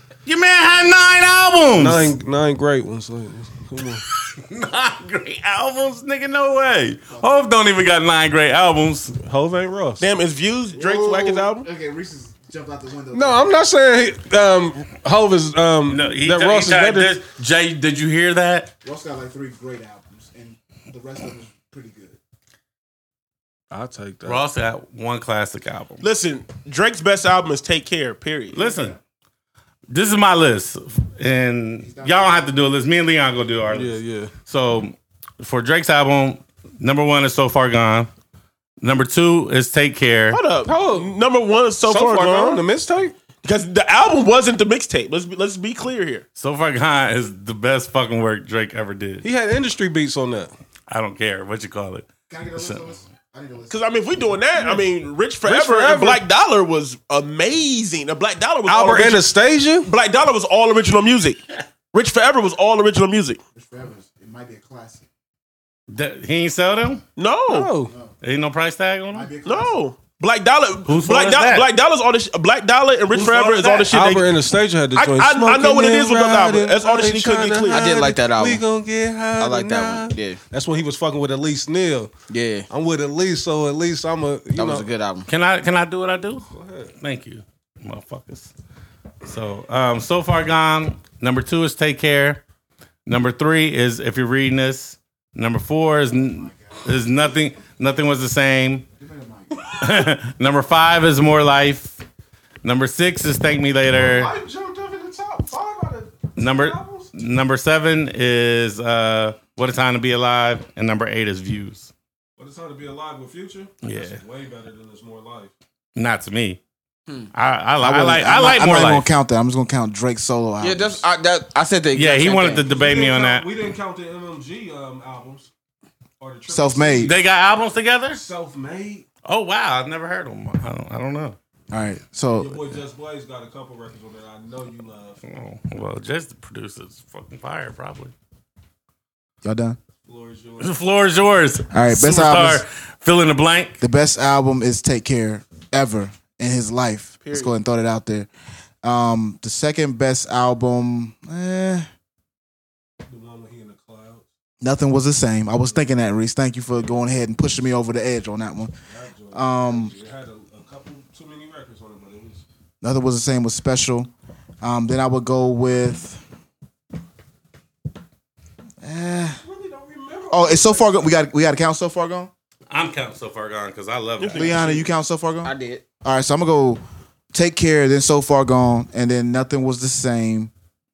Your man had nine albums. Nine nine great ones. Like, come on. Nine great albums, nigga. No way. Hove don't even got nine great albums. Hove ain't Ross. Damn, is Views Drake's wackest album? Okay, Reese's jumped out the window. No, I'm not saying he, um, Hove is um, No, he, that he Ross is tried better. this- Jay, did you hear that? Ross got like three great albums, and the rest of them pretty good. I take that. Ross got one classic album. Listen, Drake's best album is Take Care, period. Listen, this is my list, and y'all don't have to do a list. Me and Leon gonna do our list. Yeah, yeah. So for Drake's album, number one is So Far Gone. Number two is Take Care. Hold up. Hold up. Number one is so, So far, the gone. mixtape. Because the album wasn't the mixtape. Let's be, let's be clear here. So Far Gone is the best fucking work Drake ever did. He had industry beats on that. I don't care what you call it. Can I get a list of this? I need a list. Because I mean, if we doing that, I mean, Rich Forever, and Forever. Black Dollar was amazing. The Black Dollar was all Albert original. Anastasia. Black Dollar was all original music. Rich Forever was all original music. Rich Forever's. It might be a classic. That- he ain't sell them? No, no. Oh, Ain't no price tag on Might be them? a classic. Black Dollar, Who's Black, all Dollar that? Black Dollar's all this. Black Dollar and Rich Who's Forever all is all that? the shit. Albert They, Anastasia had the I- joint. I- I know Smoking what it and is with Black Albert. riding, That's all the shit he couldn't trying get to clear. I did like that hide it. We album. gonna get high I like that tonight. one. Yeah, That's when he was fucking with Elise Neal. yeah. I'm with Elise, so at least I'm a. You That know, was a good album. Can I can I do what I do? Thank you, motherfuckers. So um so far gone. Number two is take care. Number three is if you're reading this. Number four is n- is nothing nothing was the same. Number five is more life. Number six is thank me later. I jumped up in the top five out of Number number seven is uh what a time to be alive, and number eight is views. What it's time to be alive with Future. Yeah. That's way better than this more life. Not to me. I, I, li- I wouldn't- like I I'm not- like I'm more not even life. gonna count that. I'm just gonna count Drake's solo album. Yeah, that's I, that. I said that. Yeah, he wanted to the. debate me on that. We didn't count the MMG um, albums or the self-made. They got albums together? Self made. Oh wow, I've never heard of them. I don't, I don't know. All right, Your so boy Just Blaze got a couple records on that I know you love. Oh, well, just the producers fucking fire probably. y'all done. Lord's yours. The floor is yours. All right, best albums. Fill in the blank. The best album is Take Care ever in his life. Let's go ahead and throw that out there. Um, the second best album, eh, The one when he in the clouds. nothing was the same. I was thinking that, Reese. Thank you for going ahead and pushing me over the edge on that one. Um, It had a, a couple too many records on it, but it was. nothing was the same was special. Um, then I would go with. Eh. Oh, it's so far gone. We got we got to count so far gone. I'm counting so far gone because I love that. Leanna, you count so far gone. I did. All right, so I'm gonna go take care. Then so far gone, and then nothing was the same.